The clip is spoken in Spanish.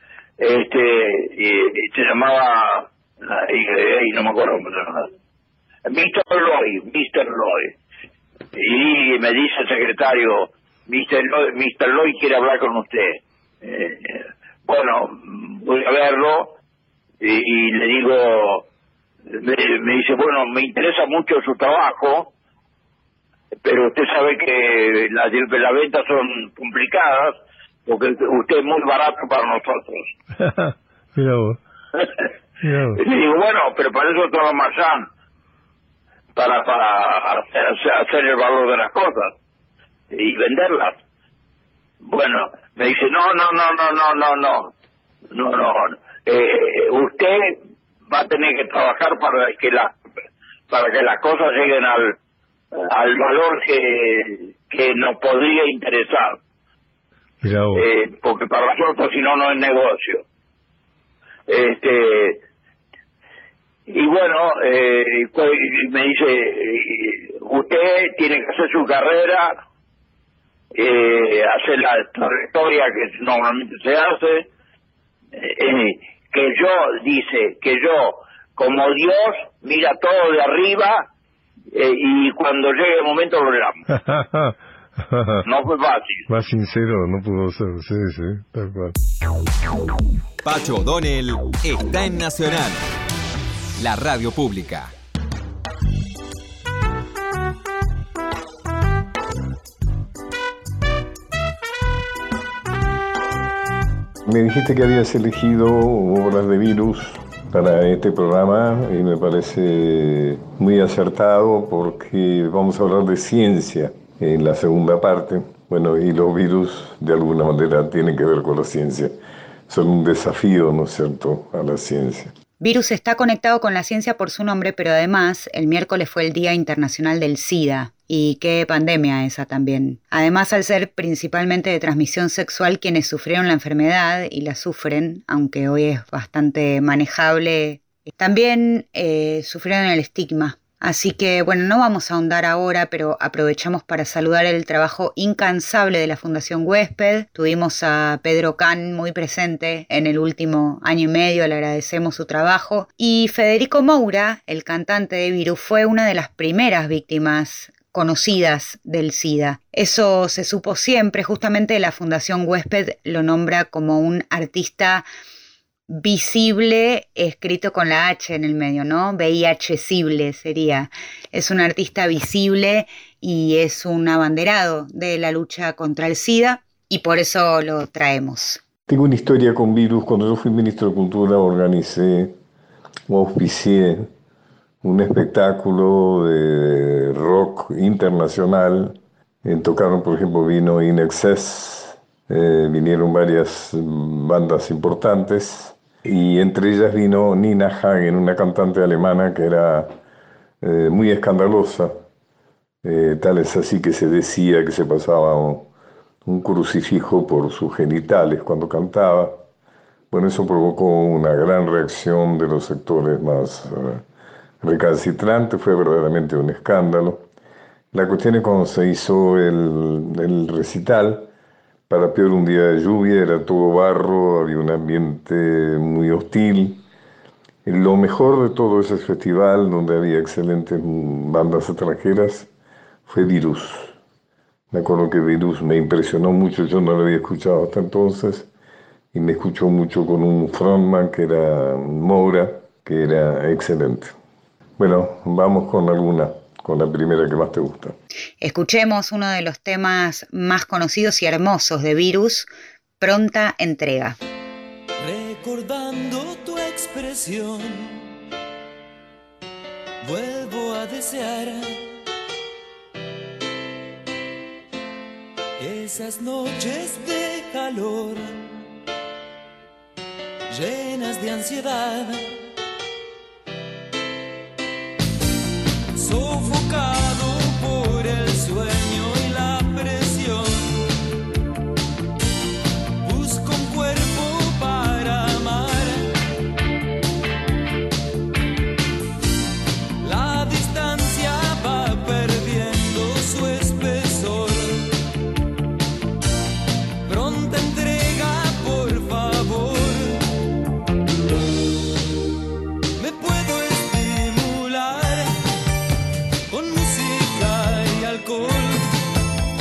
este, y, se llamaba, y, no me acuerdo cómo se llamaba, Mr. Lloyd, Mr. Lloyd. Y me dice el secretario, Mr. Lloyd, Mr. Lloyd quiere hablar con usted. Eh, bueno, voy a verlo y, le digo, me, dice, bueno, me interesa mucho su trabajo, pero usted sabe que las la ventas son complicadas porque usted es muy barato para nosotros. Mira vos. y digo, bueno, pero para eso trabaja Marzán, para, para hacer, el valor de las cosas y venderlas. Bueno, me dice, no, no, no, no, no, no, no, no, no, eh, usted va a tener que trabajar para que la, para que las cosas lleguen al, al valor que, que nos podría interesar. Eh, porque para nosotros si no, no es negocio. Este y bueno, eh, me dice, usted tiene que hacer su carrera, eh, hacer la trayectoria que normalmente se hace, eh, que yo, dice, que yo, como Dios, mira todo de arriba eh, y cuando llegue el momento lo llamo. no fue fácil. Más sincero no pudo ser, sí, sí, tal cual. Pacho O'Donnell está en Nacional, la radio pública. Me dijiste que habías elegido obras de virus para este programa y me parece muy acertado porque vamos a hablar de ciencia en la segunda parte. Bueno, y los virus de alguna manera tienen que ver con la ciencia. Son un desafío, ¿no es cierto?, a la ciencia. Virus está conectado con la ciencia por su nombre, pero además el miércoles fue el Día Internacional del SIDA. Y qué pandemia esa también. Además, al ser principalmente de transmisión sexual, quienes sufrieron la enfermedad y la sufren, aunque hoy es bastante manejable, también eh, sufrieron el estigma Así que bueno, no vamos a ahondar ahora, pero aprovechamos para saludar el trabajo incansable de la Fundación Huésped. Tuvimos a Pedro Can muy presente en el último año y medio, le agradecemos su trabajo. Y Federico Moura, el cantante de Virus, fue una de las primeras víctimas conocidas del SIDA. Eso se supo siempre, justamente la Fundación Huésped lo nombra como un artista visible escrito con la H en el medio, ¿no? VIH-sible sería. Es un artista visible y es un abanderado de la lucha contra el SIDA y por eso lo traemos. Tengo una historia con virus. Cuando yo fui ministro de Cultura organicé o auspicié un espectáculo de rock internacional. tocaron, por ejemplo, vino In Excess, eh, vinieron varias bandas importantes y entre ellas vino Nina Hagen, una cantante alemana que era eh, muy escandalosa. Eh, tal es así que se decía que se pasaba un, crucifijo por sus genitales cuando cantaba. Bueno, eso provocó una gran reacción de los sectores más recalcitrantes, fue verdaderamente un escándalo. La cuestión es cuando se hizo el, el recital, para peor un día de lluvia, era todo barro, había un ambiente muy hostil. Lo mejor de todo ese festival, donde había excelentes bandas extranjeras, fue Virus. Me acuerdo que Virus me impresionó mucho, yo no lo había escuchado hasta entonces, y me escuchó mucho con un frontman que era Moura, que era excelente. Bueno, vamos con alguna con la primera que más te gusta. Escuchemos uno de los temas más conocidos y hermosos de Virus, Pronta Entrega. Recordando tu expresión, vuelvo a desear esas noches de calor, llenas de ansiedad sofocado por